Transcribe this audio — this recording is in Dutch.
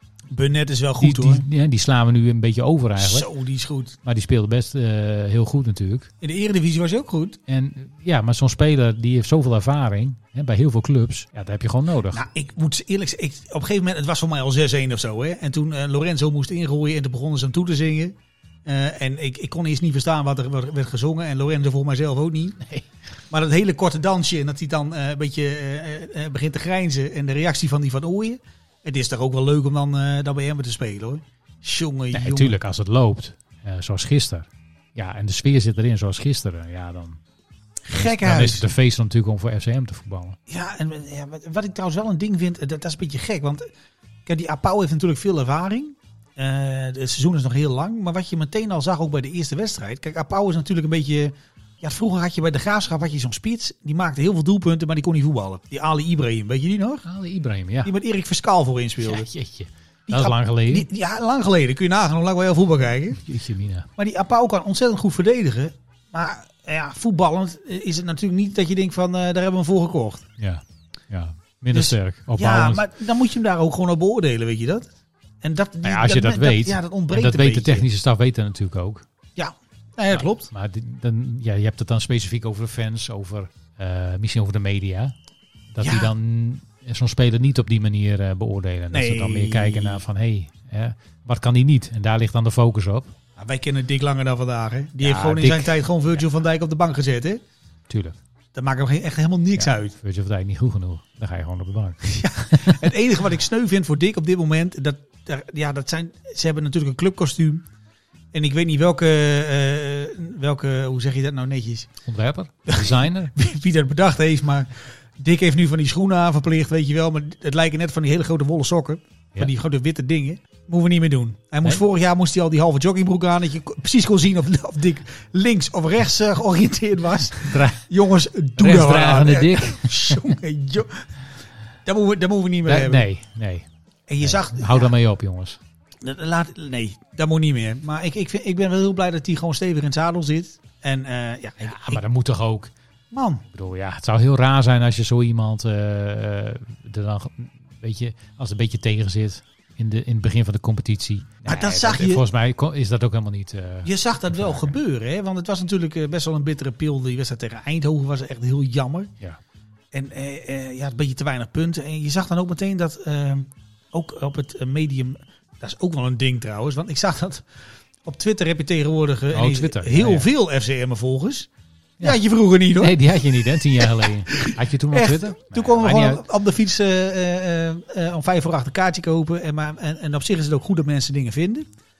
Burnett is wel die, goed hoor. die, ja, die slaan we nu een beetje over eigenlijk. Zo, die is goed. Maar die speelde best eh, heel goed natuurlijk. In de Eredivisie was hij ook goed. En ja, maar zo'n speler die heeft zoveel ervaring hè, bij heel veel clubs. Ja, dat heb je gewoon nodig. Nou, ik moet eerlijk zeggen, ik, op een gegeven moment, het was voor mij al 6-1 of zo. Hè? En toen eh, Lorenzo moest ingooien en toen begonnen ze hem toe te zingen. Eh, en ik, ik kon eerst niet verstaan wat er wat- werd gezongen. En Lorenzo voor mijzelf ook niet. Maar dat hele korte dansje en dat hij dan eh, een beetje eh, eh, begint te grijnzen. En de reactie van die van Ooyen. Het is toch ook wel leuk om dan, eh, dan bij hem te spelen hoor. Jongen, Nee, jongen. natuurlijk, als het loopt, eh, zoals gisteren. Ja, en de sfeer zit erin zoals gisteren. Ja, dan, dan is Gekkenhuis. het een feest natuurlijk om voor FCM te voetballen. Ja, en eh, ja, wat- wat ik trouwens wel een ding vind, eh, dat, dat is een beetje gek. Want eh, kijk, die Apau heeft natuurlijk veel ervaring. Eh, het seizoen is nog heel lang. Maar wat je meteen al zag, ook bij de eerste wedstrijd. Kijk, Apau is natuurlijk een beetje... Ja, vroeger had je bij de Graafschap had je zo'n spits. Die maakte heel veel doelpunten, maar die kon niet voetballen. Die Ali Ibrahim, weet je die nog? Ali Ibrahim, ja. Die met Erik Verskaal voor inspeelde. ja Die jeetje. Dat is kap- lang geleden. die- ja, lang geleden. Kun je nagaan hoe lang wij al voetbal kijken. Jeetje, Mina. Maar die Apau kan ontzettend goed verdedigen. Maar eh, ja, voetballend eh, is het natuurlijk niet dat je denkt van... eh, daar hebben we hem voor gekocht. Ja, ja. minder Dus- sterk. Ja, Opbouwend. maar dan moet je hem daar ook gewoon op beoordelen, weet je dat? En dat, die- Nou ja, als je dat, weet, ja, dat ontbreekt en dat een weet de beetje. technische staf weet dat natuurlijk ook. Ja, nou ja, klopt. Maar die- dan, ja, je hebt het dan specifiek over de fans, over, eh, misschien over de media. Dat Ja. die dan eh, zo'n speler niet op die manier eh, beoordelen. Dat ze dan Nee. meer kijken naar van, hé, hè, wat kan die niet? En daar ligt dan de focus op. Ja, Nou, wij kennen Dick Langer dan vandaag, hè? Die heeft gewoon in Dick. zijn tijd gewoon Virgil van Dijk op de bank gezet, hè? Tuurlijk. Dat maakt hem geen- echt helemaal niks Ja, uit. Virgil van Dijk niet goed genoeg. Dan ga je gewoon op de bank. Het enige wat ik sneu vind voor Dick op dit moment, dat, daar- ja, dat zijn, ze hebben natuurlijk een clubkostuum. En ik weet niet welke, eh, welke, hoe zeg je dat nou netjes, Ontwerper, designer. wie, wie dat bedacht heeft, maar Dick heeft nu van die schoenen aan verplicht, weet je wel. Maar het lijken net van die hele grote wollen sokken. Ja. Van die grote witte dingen. Moeten we niet meer doen. Hij moest Nee? vorig jaar moest hij al die halve joggingbroek aan. Dat je ko- precies kon zien of, of Dick links of rechts eh, georiënteerd was. Dra- Jongens, doe dat aan. Rechtsdragende Eh, dik. jongen, jo- dat, moeten we, dat moeten we niet meer Nee, hebben. nee, nee. En je zag... Hou daarmee op, jongens. Dat- Laat, nee, dat moet niet meer. Maar ik, ik, vind, ik ben wel heel blij dat hij gewoon stevig in het zadel zit. En eh, ja, ik- Ja, maar dat moet toch ook... man, Ik bedoel, ja, het zou heel raar zijn als je zo iemand eh, eh, er dan, weet je, als het een beetje tegen zit in, de, in het begin van de competitie. Maar dat zag je- Volgens mij ko- is dat ook helemaal niet. eh, Je zag dat wel gebeuren, hè? want het was natuurlijk eh, best wel een bittere pil. Die wedstrijd tegen Eindhoven was echt heel jammer. ja. En eh, eh, ja, een beetje te weinig punten. En je zag dan ook meteen dat, eh, ook op het eh, medium, dat is ook wel een ding trouwens. Want ik zag dat op Twitter heb je tegenwoordig eh, Oh, ineens Twitter, ja, heel ja. veel FCM-volgers. Ja. Ja. je vroeger niet hoor. Nee, die had je niet, hè? Tien jaar geleden. Had je toen op Echt, Twitter? Toen Nee, kwamen we maakt niet gewoon uit. op, op de fiets eh, eh, eh, eh, om vijf voor acht een kaartje kopen. En, maar, en, en op zich is het ook goed dat mensen dingen vinden.